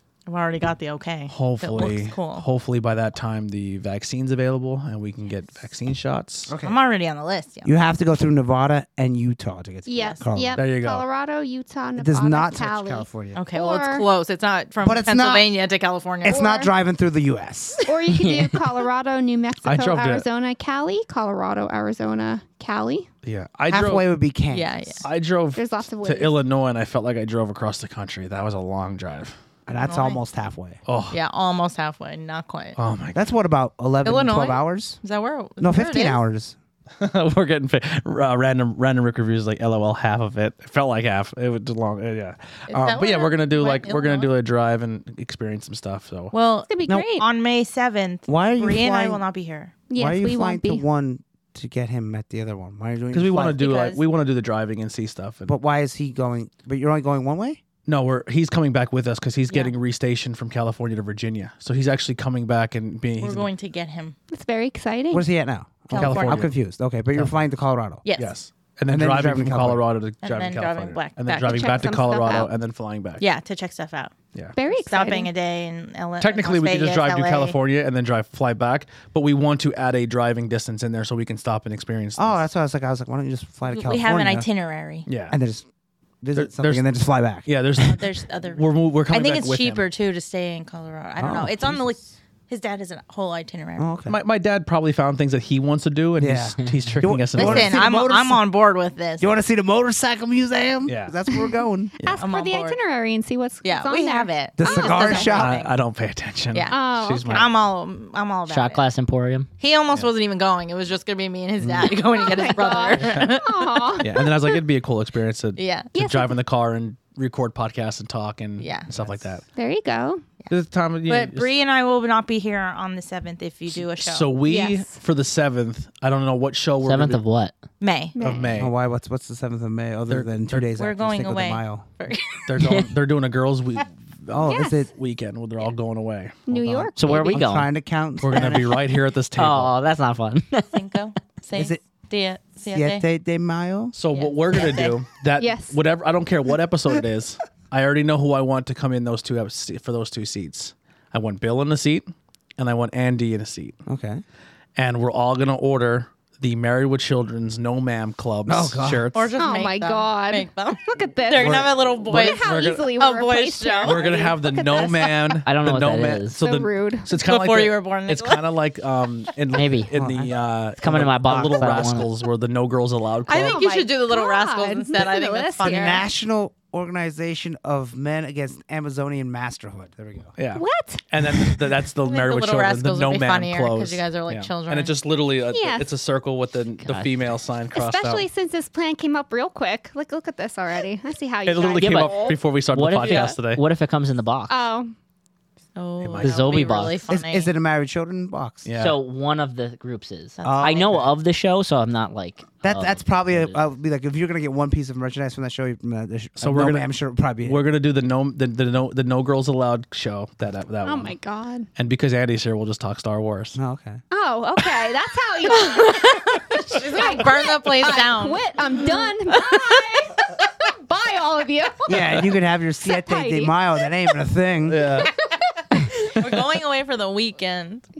I've already got the okay. hopefully, it looks cool. hopefully by that time the vaccine's available and we can get vaccine shots. Okay. I'm already on the list. Yeah. You have to go through Nevada and Utah to get to Yes. Colorado. Yep. There you go. Colorado, Utah, Nevada, It does not touch Cali. California. Okay, well, Or- it's close. It's not from But it's not- Pennsylvania to California. It's not Or- driving through the U.S. Or you could do Colorado, New Mexico, drove to- Arizona, Cali, Colorado, Arizona, Cali. Yeah, I Halfway drove. would be Kansas. Yeah, yeah. I drove There's lots of ways. to Illinois, and I felt like I drove across the country. That was a long drive. And that's almost halfway. Oh, Yeah, almost halfway. Not quite. oh my That's what about 11, Illinois? 12 hours? Is that where? Uh, No, where it 15 is? hours. god, we're getting fa- uh, random random Rick reviews like LOL half of it. It felt like half. It was long. uh, Yeah, um, that but yeah, where- we're gonna do where like we're gonna Illinois? do a drive and experience some stuff. So Well, It's going to be No, great. on May seventh, Why are you Bree and I flying- will not be here. yes, Why are you we flying won't to be. one to get him at the other one? Why are you doing? because we want to do like Because- we want to do the driving and see stuff. And But why is he going? But you're only going one way. no, we're he's coming back with us because he's getting restationed from California to Virginia. So he's actually coming back and being We're he's- going to get him. It's very exciting. Where's he at now? Oh, California. I'm confused. Okay, but Oh. you're flying to Colorado. Yes. yes, and then, And then driving, driving from California. Colorado to driving then driving California, back- and back then to driving check back to some stuff Colorado out. and then flying back. Yeah, to check stuff out. yeah. very exciting. Stopping a day in L- Technically, Las we could just Vegas, drive LA. to California and then drive fly back, but we want to add a driving distance in there so we can stop and experience. Oh, things. that's what I was like. I was like, why don't you just fly to We California? have an itinerary. yeah, And then just visit There- something there's- and then just fly back. yeah. There's There's other. we're mo- we're I coming. think back it's with him. cheaper too to stay in Colorado. I don't know. Oh, It's on the like. His dad has a whole itinerary. Oh, okay. My, my dad probably found things that he wants to do, and he's Yeah. he's tricking You- us. you into wanna it. Listen, see the I'm I'm motorcycle? on board with this. you want to see the motorcycle museum? Yeah. 'Cause that's where we're going. Ask I'm for on the board. itinerary and see what's, yeah, what's on we there. have it. Oh, The It just cigar doesn't shop. happen. I, I don't pay attention. Yeah. Oh, she's my I'm all I'm all about Shot it. glass emporium. He almost wasn't even going. It was just gonna be me and his dad going to get his brother. Aw. yeah. And then I was like, it'd be a cool experience to yeah. to drive in the car and record podcasts and talk and Yeah. stuff like that. There you go. This time, of- yeah, But Bree and I will not be here on the seventh if you do a show. So we Yes. for the seventh. I don't know what show we're Seventh gonna of what? May. be- of May. Oh, why? What's what's the seventh of May other They're- than two they're- days We're after going Cinco de away. Mayo? They're going, they're doing a girls' week Oh, Yes. is it? weekend where they're all going away. New Hold on. York. So where are we baby. I'm going? trying to count. We're gonna be right here at this table. Oh, that's not fun. Cinco. Seis. Is it- Dia. Siete. Siete de Mayo. So what we're gonna do that Yes. whatever I don't care what episode it is, I already know who I want to come in those two epi- for those two seats. I want Bill in a seat, and I want Andy in a seat, Okay. and we're all gonna order the Married with Children's No Ma'am Clubs Oh, God. shirts. Or just Oh make my them. God. Make them. Look at this. They're gonna have a little boy. Look how We're gonna- easily Oh, we're boys replaced show. now. we're gonna have the No Man. I don't know the what No that Man. is. So So the rude. So it's kind of Before like the- you were born, It's Nicola. kind of like um in Maybe. in the uh it's coming to my box, Little I don't want it. Rascals where the No Girls Allowed I Club. think Oh you my should do the Little God. Rascals instead. I Listen think to that's this fun. here. National Organization of Men Against Amazonian Masterhood. There we go. yeah. What? And then the, that's the Married the with Little Children, the Rascals would No be Man funnier 'cause clothes. you guys are like children. And it just literally uh, Yes. it's a circle with the the female sign crossed Especially out. since this plan came up real quick. Look, look at this already. I see how you. It literally guys came but- up before we started what the if podcast yeah, today. What if it comes in the box? Oh, Oh, might. that would The be Zobie really box. Is, funny. is it a married children box? yeah. So one of the groups is. That's- I know okay. of the show, so I'm not like That, oh. that's probably a, I'll be like if you're gonna get one piece of merchandise from that show. You, uh, the sh- So uh, we're no, gonna- I'm sure it'll probably be we're gonna do the no the, the no the no girls allowed show that that that oh one. my God. and because Andy's here, we'll just talk Star Wars. Oh, okay. Oh, okay. That's how you She's gonna burn the place down. quit. I'm done. Bye. Bye, all of you. Yeah, and you can have your Siete de tidy. Mayo. That ain't even a thing. Yeah. We're going away for the weekend.